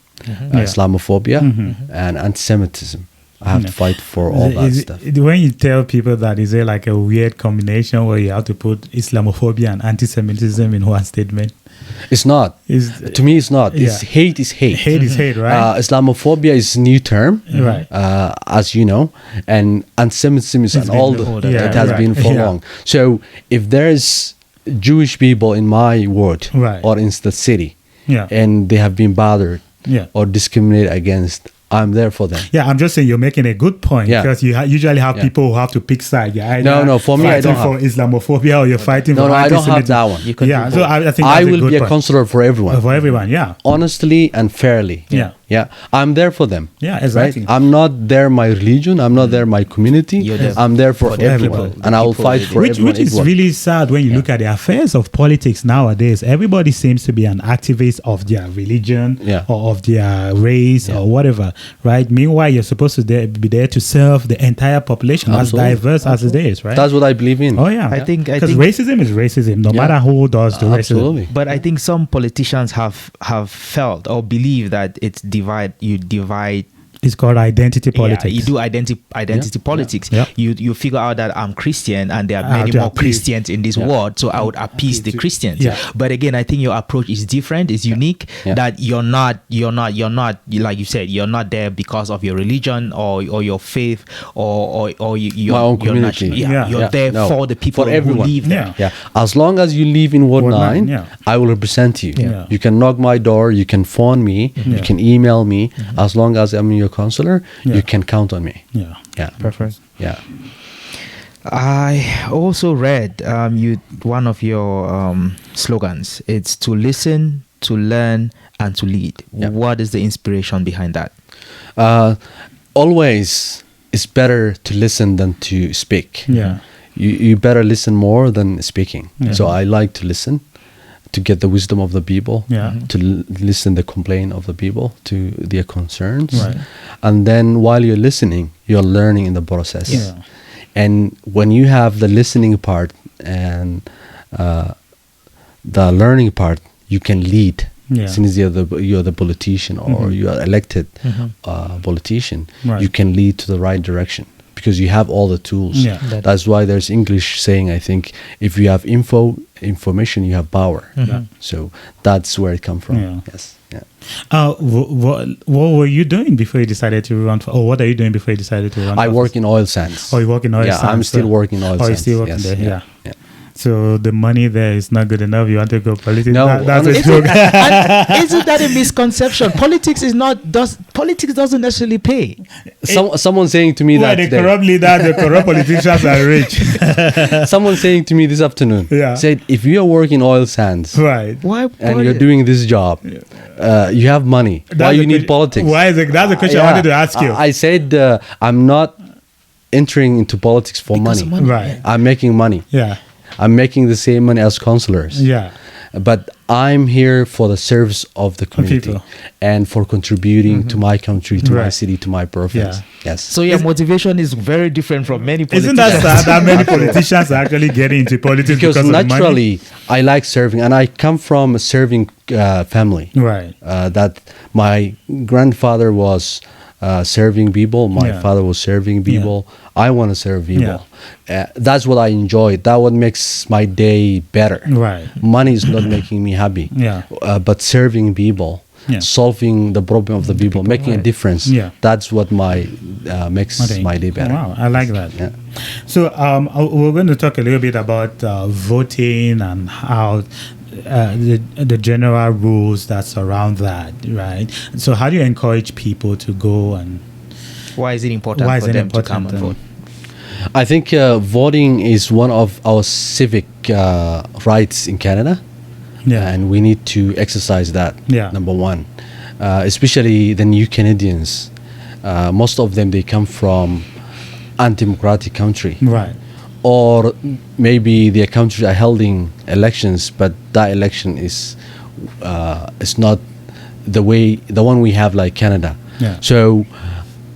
Mm-hmm. Yeah. Mm-hmm. Islamophobia, and anti-Semitism. I have to fight for all that Is- stuff. When you tell people that, is it like a weird combination where you have to put Islamophobia and anti-Semitism in one statement? It's not. Is- to me, it's not. It's Yeah. hate is hate. Hate is hate, right? Uh, Islamophobia is a new term, Right. Uh, as you know, and anti-Semitism is an been old. old, it yeah, has right. been for Yeah. long. So if there is Jewish people in my ward Right. or in the city, Yeah. and they have been bothered Yeah. or discriminated against, I'm there for them. yeah, I'm just saying you're making a good point Yeah. because you ha- usually have Yeah. people who have to pick side. You're either No, no, for me, I fighting don't for Islamophobia or you're fighting No, for no, I don't have anti-Semitism. that one. You can yeah, do so both. I, I think I that's a will good be a point. counselor for everyone. for everyone. Yeah, honestly and fairly. Yeah. Yeah. I'm there for them. Yeah, exactly. Right? I'm not there my religion. I'm not there my community. You're there I'm there for, for the everyone. people, the and I will people fight you for did. which everyone. which is equal. really sad when you look at the affairs of politics nowadays. Everybody seems to be an activist of their religion Yeah. or of their race or whatever, right? Meanwhile, you're supposed to there, be there to serve the entire population Absolutely. as diverse as it is, right? That's what I believe in. oh yeah, I think- I because think- racism is racism, no Yeah. matter who does the Absolutely. racism. But I think some politicians have have felt or believe that it's divide. You divide. It's called identity politics. Yeah, you do identity identity politics. Yeah. You you figure out that I'm Christian and there are I have many to more appeal. Christians in this world, so I would appease the Christians. Yeah. But again, I think your approach is different. It's unique Yeah. that you're not you're not you're not you- like you said you're not there because of your religion or or your faith or or, or you, your, My own your community. nation. Yeah, Yeah. You're Yeah, there no, for the people for who everyone. live there. Yeah. As long as you live in Ward, Ward 9, nine, yeah. I will represent you. Yeah. Mm-hmm. You can knock my door. You can phone me. You Yeah. can email me. Mm-hmm. As long as I'm your counselor, you can count on me. yeah, Yeah. Preference. Yeah. I also read um, you one of your um, slogans. It's to listen, to learn, and to lead. Yeah. What is the inspiration behind that? Uh, always, it's better to listen than to speak. yeah. you, you better listen more than speaking. So I like to listen to get the wisdom of the people, Yeah. Mhm. to l- listen the complaint of the people, to their concerns. Right. And then while you're listening, you're learning in the process. Yeah. And when you have the listening part and uh, the learning part, you can lead. Yeah. Since you're the you're the politician or you are elected uh, politician, Mm-hmm. Right. you can lead to the right direction because you have all the tools. Yeah. That- That's why there's English saying. I think if you have info, information, you have power. Yeah. So that's where it comes from. Mm-hmm. Yeah. Yes. Yeah. Uh, wh- what what were you doing before you decided to run for? Or what are you doing before you decided to run? I for work office? in oil sands. Oh, you work in oil yeah, I'm sands, still so- working oil Oh, sands. you're still working yes, there. Yeah. yeah. So the money there is not good enough. You want to go politics? No, That- that's a honestly- joke. And isn't that a misconception? Politics is not does politics doesn't necessarily pay. Some, someone saying to me Who that are the today- corrupt leaders? The corrupt politicians are rich, someone saying to me this afternoon Yeah. said if you are working oil sands right? Why? and why- you're doing this job, uh, you have money. why That's you the need politics? question- Why is it, that's the question I Yeah. wanted to ask you. I, I said uh, I'm not entering into politics for Because money. of right? I'm making money. Yeah, I'm making the same money as counselors. yeah, But I'm here for the service of the community people. Mm-hmm. and for contributing to my country, to my Right. city, to my province. Yeah. Yes. So your motivation is very different from many Isn't politicians. that sad that many politicians are actually getting into politics because, because of the money? naturally, I like serving, and I come from a serving uh, family. right? uh, that my grandfather was uh, serving people, my Yeah. father was serving people. I want to serve people. Uh, that's what I enjoy. That what makes my day better. Right. Money is not making me happy. Yeah. Uh, but serving people, Yeah. solving the problem of the people, making a difference. Yeah. That's what my uh, makes Okay. my day better. Oh, Wow, I like that. Yeah. So um, uh, we're going to talk a little bit about uh, voting and how uh, the, the general rules that surround that, right? So how do you encourage people to go and Why is it important Why is for it them to come important, and um, vote? I think uh, voting is one of our civic uh, rights in Canada. yeah, and we need to exercise that. Yeah. Number one, uh, especially the new Canadians, uh, most of them they come from undemocratic country, right, or maybe their country are holding elections, but that election is uh, is not the way the one we have like Canada. Yeah. So.